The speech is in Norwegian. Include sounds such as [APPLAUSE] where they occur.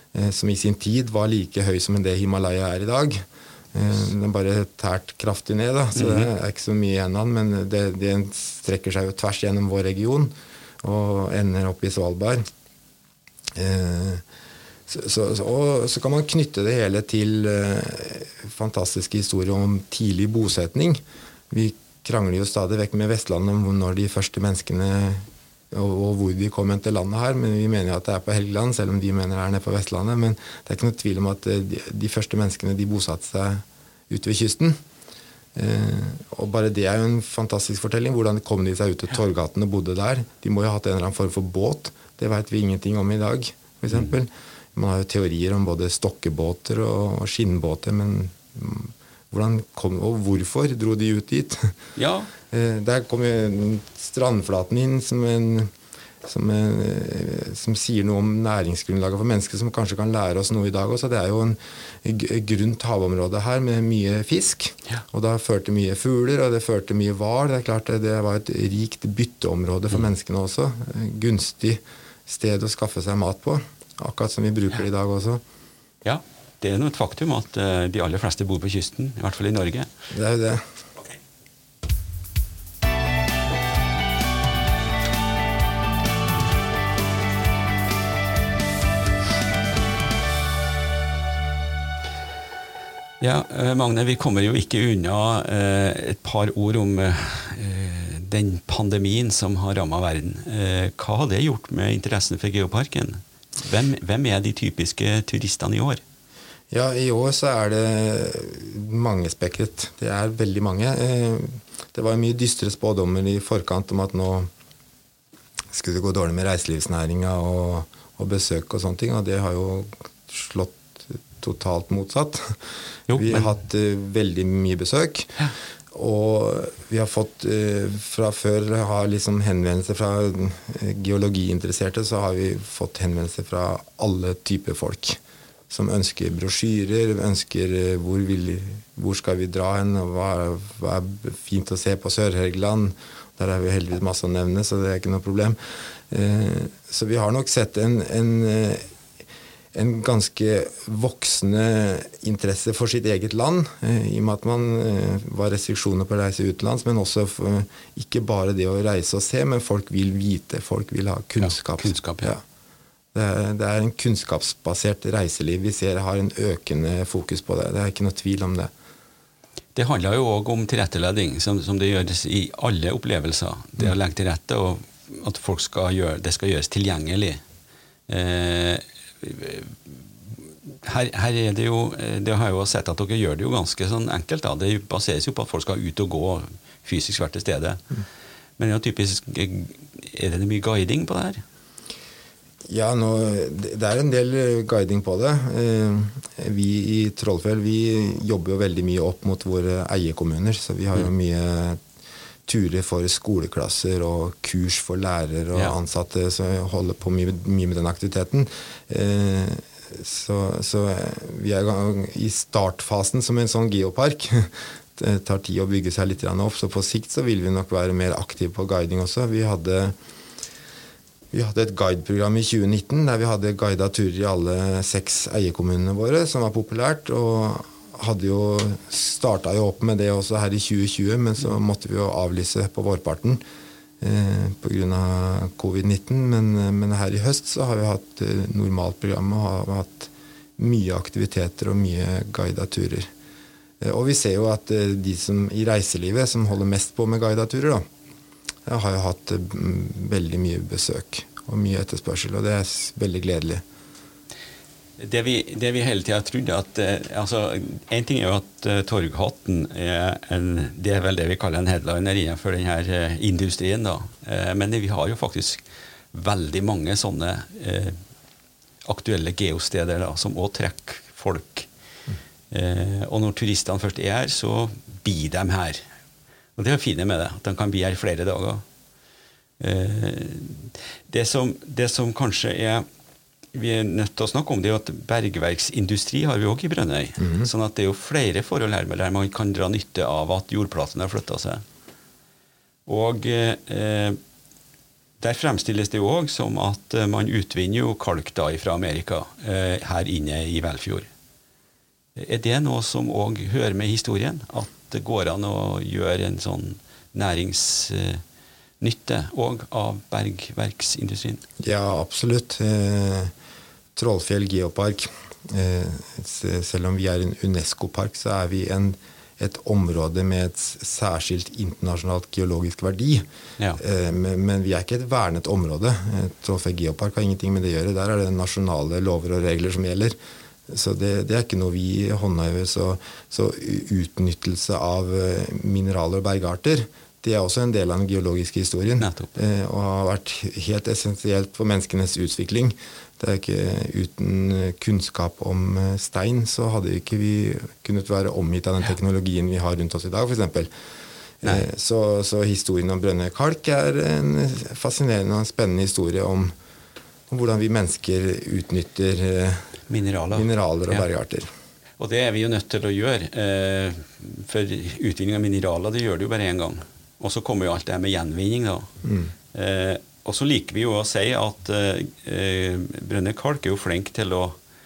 eh, som i sin tid var like høy som det Himalaya er i dag. Eh, den er bare tært kraftig ned, da, så det er ikke så mye igjen av den. Men det, det, strekker seg jo tvers gjennom vår region og ender opp i Svalbard. Så, så, og så kan man knytte det hele til fantastiske historier om tidlig bosetning. Vi krangler jo stadig vekk med Vestlandet om når de første menneskene og, hvor de kom til landet her. Men vi mener jo at det er på Helgeland, selv om de mener det er nede på Vestlandet. Men det er ikke noe tvil om at eh, de, de første menneskene de bosatte seg ute ved kysten. Eh, og bare det er jo en fantastisk fortelling. Hvordan kom de seg ut til Torgaten og bodde der? De må jo ha hatt en eller annen form for båt. Det veit vi ingenting om i dag, f.eks. Mm. Man har jo teorier om både stokkebåter og skinnbåter, men hvordan kom, og hvorfor dro de ut dit? Ja. [LAUGHS] Eh, der kom jo strandflaten inn som, en, som, en, eh, som, sier noe om næringsgrunnlaget for mennesker, som kanskje kan lære oss noe i dag også. Det er jo en grunt havområde her med mye fisk. Ja. Og ført til mye fugler, og det førte mye hval. Det er klart det var et rikt bytteområde for mm. menneskene også. Gunstig sted å skaffe seg mat på. Akkurat som vi bruker det i dag også. Ja, det er nå et faktum at eh, de aller fleste bor på kysten, i hvert fall i Norge. Det er jo det. Ja, eh, Magne, vi kommer jo ikke unna eh, et par ord om den pandemien som har ramma verden. hva har det gjort med interessen for geoparken? Hvem, hvem er de typiske turistene i år? Ja, i år så er det mangespekret. Det er veldig mange. Eh, det var mye dystre spådommer i forkant om at nå skulle det gå dårlig med reiselivsnæringa og, og, besøk og sånne ting, og det har jo slått totalt motsatt. Jo, vi har hatt uh, veldig mye besøk. Ja. Og vi har fått uh, fra før har liksom henvendelser fra uh, geologiinteresserte, så har vi fått henvendelser fra alle typer folk som ønsker brosjyrer, ønsker eh, hvor, vil, hvor skal vi dra hen, og hva, hva er fint å se på Sør-Helgeland. Der er vi heldigvis masse å nevne, så det er ikke noe problem. Eh, så vi har nok sett en, en, eh, en ganske voksende interesse for sitt eget land, i og med at man var restriksjoner på å reise utenlands, men også for, ikke bare det å reise og se, men folk vil vite, folk vil ha kunnskap. Ja, kunnskap ja. ja. Det er, det er, en kunnskapsbasert reiseliv vi ser har en økende fokus på det. Det er ikke noe tvil om det. Det handler jo òg om tilrettelegging, som, som, det gjøres i alle opplevelser. Det å legge til rette, og at skal gjøre, det skal gjøres tilgjengelig. Eh, her, her, er det jo Det har jeg jo sett at dere gjør det jo ganske sånn enkelt. Da. Det baseres jo på at folk skal ut og gå fysisk hvert til stede. Mm. Men det jo typisk Er det mye guiding på det her? Ja, nå, det er en del eh, guiding på det. Eh, vi i Trollfjell vi jobber jo veldig mye opp mot våre eierkommuner. Så vi har jo mm. mye turer for skoleklasser og kurs for lærere og ansatte som holder på mye, mye med den aktiviteten. Eh, så, så, vi er i startfasen som en sånn geopark. [LAUGHS] Det tar tid å bygge seg litt opp, så på sikt så vil vi nok være mer aktive på guiding også. Vi hadde vi hadde et guideprogram i 2019 der vi hadde guida turer i alle seks eierkommunene våre, som var populært. Og hadde jo starta opp med det også her i 2020, men så måtte vi jo avlyse på vårparten eh, pga. covid-19. Men, men, her i høst så har vi hatt eh, normalt program og har hatt mye aktiviteter og mye guida turer. Eh, og vi ser jo at eh, de som i reiselivet som holder mest på med guida turer, da, har jo hatt eh, veldig mye besøk og mye etterspørsel, og det er veldig gledelig. Det vi, det vi hele tida trodde at altså, En ting er jo at uh, Torghatten er en, det er vel det vi kaller en headliner innenfor denne uh, industrien. da. Men vi har jo faktisk veldig mange sånne aktuelle geosteder da, som òg trekker folk. Mm. og når turistene først er her, så blir de her. Og det er fint med det, at de kan bli her flere dager. det, som, det som kanskje er vi er nødt til å snakke om, det er at bergverksindustri har vi òg i Brønnøy. Mm -hmm. sånn at det er jo flere forhold her der man kan dra nytte av at jordplatene har flytta seg. Og eh, der fremstilles det jo òg som at eh, man utvinner jo kalk da fra Amerika eh, her inne i Velfjord. Er det noe som òg hører med historien? At det går an å gjøre en sånn næringsnytte òg av bergverksindustrien? Ja, absolutt. Eh, Trollfjell geopark. Eh, selv om vi er en Unesco-park, så er vi en, et område med et særskilt internasjonalt geologisk verdi. Ja. Eh, men, vi er ikke et vernet område. Eh, Trollfjell geopark har ingenting med det å gjøre. Der er det nasjonale lover og regler som gjelder. Så det, det er ikke noe vi håndhever. Så, så utnyttelse av mineraler og bergarter det er også en del av den geologiske historien. Nettopp. og har vært helt essensielt for menneskenes utvikling. Det er ikke Uten kunnskap om eh, stein så hadde ikke vi kunnet være omgitt av den teknologien vi har rundt oss i dag, f.eks. Eh, så, så, historien om Brønnøy kalk er en fascinerende og spennende historie om, om hvordan vi mennesker utnytter eh, mineraler, mineraler og ja. bergarter. Og det er vi jo nødt til å gjøre. For utvinning av mineraler det gjør du jo bare én gang. Og så kommer jo alt det her med gjenvinning. da. Mm. Eh, og så liker vi jo å si at eh, Brønne Kalk er jo flink til å,